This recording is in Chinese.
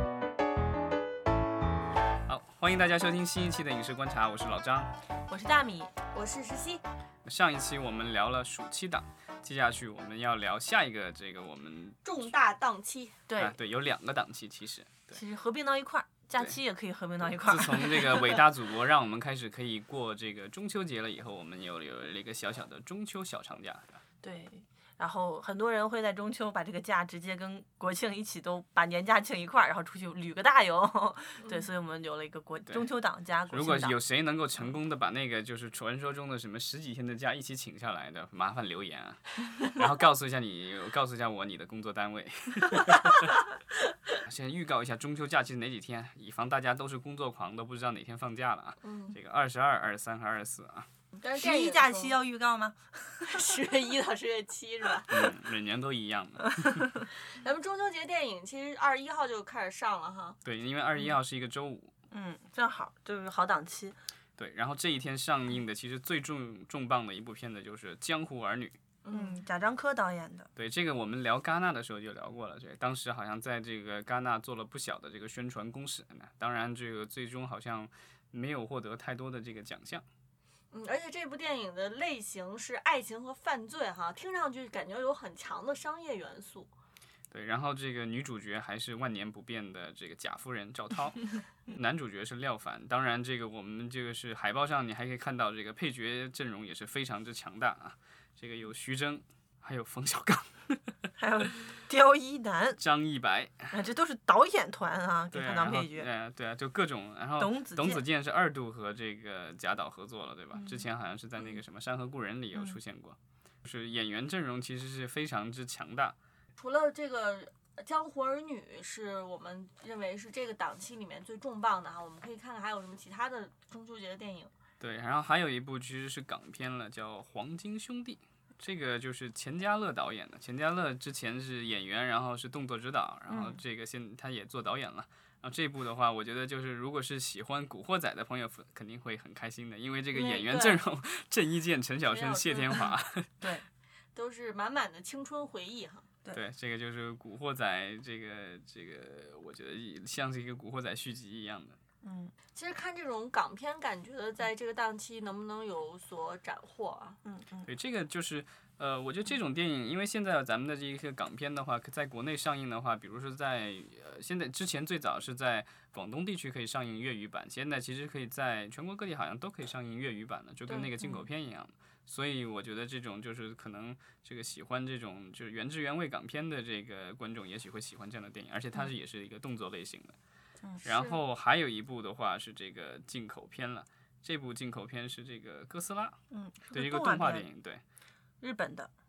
好，欢迎大家收听新一期的《影视观察》，我是老张。我是大米，我是石溪，上一期我们聊了暑期档，接下去我们要聊下一个这个我们重大档期，对，啊、对有两个档期其实对。其实合并到一块儿，假对期也可以合并到一块自儿。从这 个伟大祖国让我们开始可以过这个中秋节了以后，我们有有了一个小小的中秋小长假，是吧对，然后很多人会在中秋把这个假直接跟国庆一起都把年假请一块儿，然后出去旅个大游。对，所以我们有了一个国对中秋档加国如果庆档有。谁能够成功的把那个就是传说中的什么十几天的假一起请下来的，麻烦留言啊，然后告诉一下你，告诉一下我你的工作单位。先预告一下中秋假期是哪几天，以防大家都是工作狂，都不知道哪天放假了啊。嗯，这个二十二、二十三和二十四啊，但是十一假期要预告吗？十月一到十月七是吧？嗯，每年都一样的。咱们中秋节电影其实二十一号就开始上了哈，对，因为二十一号是一个周五，嗯，正好就是好档期。对，然后这一天上映的其实最重重磅的一部片子就是《江湖儿女》。嗯，贾樟柯导演的。对这个，我们聊戛纳的时候就聊过了。这个当时好像在这个戛纳做了不小的这个宣传攻势，那当然这个最终好像没有获得太多的这个奖项。嗯，而且这部电影的类型是爱情和犯罪哈，听上去感觉有很强的商业元素，对，然后这个女主角还是万年不变的这个贾夫人赵涛，男主角是廖凡。当然，这个我们这个是海报上你还可以看到这个配角阵容也是非常之强大啊，这个有徐峥，还有冯小刚、还有刁一男，张一白， 啊，这都是导演团啊，可以对，看然到后配角。呃，对啊，就各种，然后董子董健子健是二度和这个贾导合作了，对吧？之前好像是在那个嗯什么《山河故人》里有嗯出现过，就是演员阵容其实是非常之强大。除了这个。江湖儿女是我们认为是这个档期里面最重磅的哈，我们可以看看还有什么其他的中秋节的电影。对，然后还有一部其实是港片了，叫《黄金兄弟》，这个就是钱嘉乐导演的。钱嘉乐之前是演员，然后是动作指导，然后嗯这个现他也做导演了。然后这部的话，我觉得就是如果是喜欢《古惑仔》的朋友，肯定会很开心的，因为这个因为演员对阵容， 郑伊健、陈小陈春、小谢春天华。哎对，都是满满的青春回忆哈。对，这个就是《古惑仔》，这个这个，我觉得也像是一个《古惑仔》续集一样的。嗯其实看这种港片，感觉嗯在这个档期能不能有所斩获啊？嗯嗯，对，这个就是呃，我觉得这种电影，因为现在咱们的这一些港片的话，可在国内上映的话，比如说在呃，现在之前最早是在广东地区可以上映粤语版，现在其实可以在全国各地好像都可以上映粤语版了，就跟对那个进口嗯片一样。所以我觉得这种就是可能这个喜欢这种就是原汁原味港片的这个观众，也许会喜欢这样的电影，而且它是也是一个动作类型的。然是后还有一部的话是这个进口片了，这部进口片是这个哥斯拉，嗯，是对，一个动动画片电，影，对，日本的。